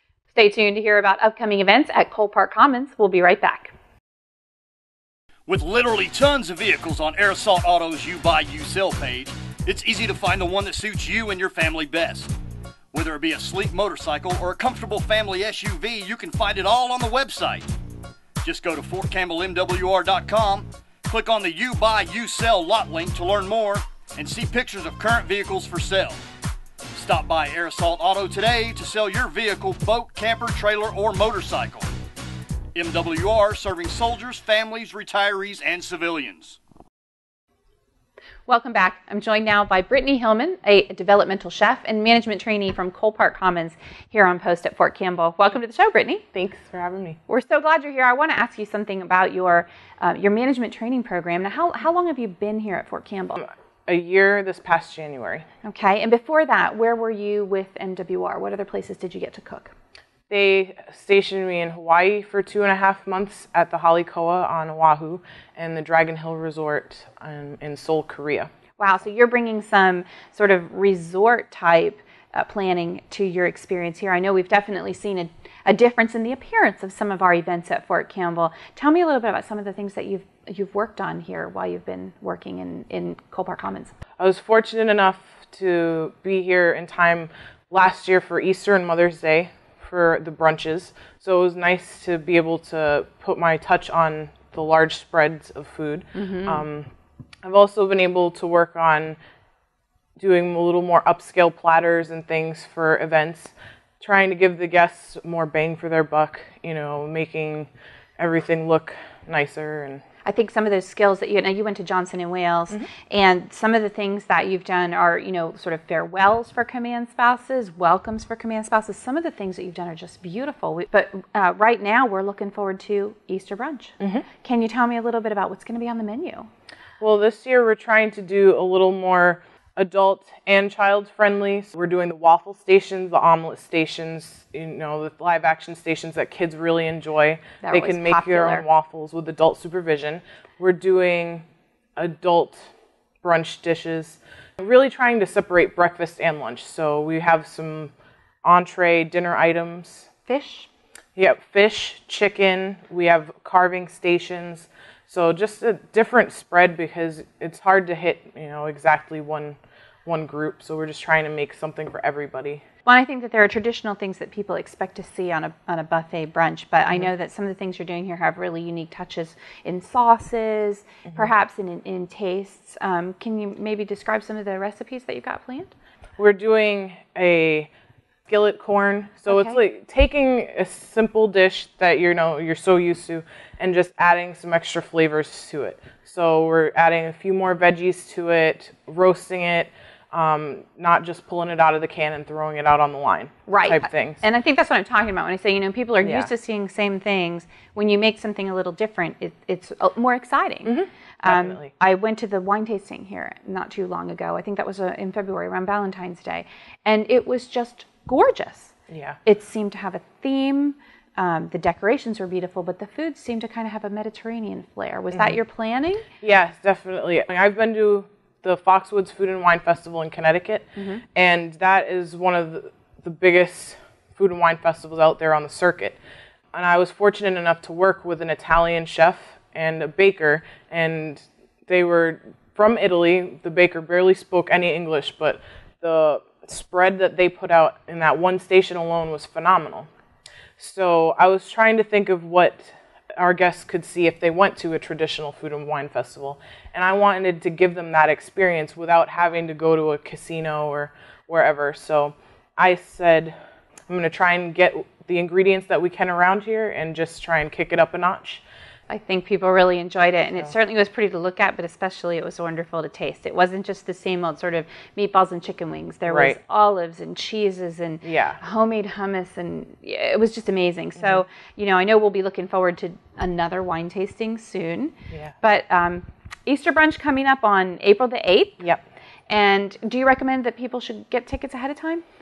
Stay tuned to hear about upcoming events at Cole Park Commons. We'll be right back. With literally tons of vehicles on Air Assault Auto's You Buy, You Sell page, it's easy to find the one that suits you and your family best. Whether it be a sleek motorcycle or a comfortable family SUV, you can find it all on the website. Just go to FortCampbellMWR.com, click on the You Buy, You Sell lot link to learn more, and see pictures of current vehicles for sale. Stop by Air Assault Auto today to sell your vehicle, boat, camper, trailer, or motorcycle. MWR serving soldiers, families, retirees, and civilians. Welcome back. I'm joined now by Brittanie Hillman, a developmental chef and management trainee from Cole Park Commons here on post at Fort Campbell. Welcome to the show, Brittanie. Thanks for having me. We're so glad you're here. I want to ask you something about your uh, your management training program. Now, how, how long have you been here at Fort Campbell? A year this past January. Okay, and before that, where were you with MWR? What other places did you get to cook? They stationed me in Hawaii for two and a half months at the Hale Koa on Oahu and the Dragon Hill Resort in, in Seoul, Korea. Wow, so you're bringing some sort of resort type uh, planning to your experience here. I know we've definitely seen a, a, difference in the appearance of some of our events at Fort Campbell. Tell me a little bit about some of the things that you've you've worked on here while you've been working in in Cole Park Commons. I was fortunate enough to be here in time last year for Easter and Mother's Day for the brunches. So it was nice to be able to put my touch on the large spreads of food. Mm-hmm. Um, I've also been able to work on doing a little more upscale platters and things for events, trying to give the guests more bang for their buck, you know, making everything look nicer and I think some of those skills that you know you went to Johnson and Wales, mm-hmm. and some of the things that you've done are you know sort of farewells for command spouses, welcomes for command spouses. Some of the things that you've done are just beautiful. But uh, right now we're looking forward to Easter brunch. Mm-hmm. Can you tell me a little bit about what's going to be on the menu? Well, this year we're trying to do a little more adult and child friendly. So we're doing the waffle stations, the omelet stations, you know, the live action stations that kids really enjoy. They're they can make popular. their own waffles with adult supervision. We're doing adult brunch dishes, really trying to separate breakfast and lunch. So we have some entree dinner items. Fish? Yep, fish, chicken. We have carving stations. So just a different spread because it's hard to hit, you know, exactly one one group. So we're just trying to make something for everybody. Well, I think that there are traditional things that people expect to see on a, on a buffet brunch, but mm-hmm. I know that some of the things you're doing here have really unique touches in sauces, mm-hmm. perhaps in, in tastes. Um, can you maybe describe some of the recipes that you've got planned? We're doing a skillet corn. So okay. it's like taking a simple dish that you know you're so used to and just adding some extra flavors to it. So we're adding a few more veggies to it, roasting it, um, not just pulling it out of the can and throwing it out on the line. Right. Type things. And I think that's what I'm talking about when I say, you know, people are yeah. used to seeing same things. When you make something a little different, it, it's uh, more exciting. Mm-hmm. Um, I went to the wine tasting here not too long ago. I think that was uh, in February around Valentine's Day. And it was just gorgeous. Yeah. It seemed to have a theme. Um, the decorations were beautiful, but the food seemed to kind of have a Mediterranean flair. Was mm-hmm. that your planning? Yes, definitely. I've been to the Foxwoods Food and Wine Festival in Connecticut, mm-hmm. and that is one of the, the biggest food and wine festivals out there on the circuit. And I was fortunate enough to work with an Italian chef and a baker, and they were from Italy. The baker barely spoke any English, but the spread that they put out in that one station alone was phenomenal. So I was trying to think of what our guests could see if they went to a traditional food and wine festival. And I wanted to give them that experience without having to go to a casino or wherever. So I said, I'm going to try and get the ingredients that we can around here and just try and kick it up a notch. I think people really enjoyed it, and it certainly was pretty to look at, but especially it was wonderful to taste. It wasn't just the same old sort of meatballs and chicken wings. There right. was olives and cheeses and yeah. homemade hummus, and it was just amazing. Mm-hmm. So, you know, I know we'll be looking forward to another wine tasting soon. Yeah. But um, Easter brunch coming up on April the 8th. Yep. And do you recommend that people should get tickets ahead of time?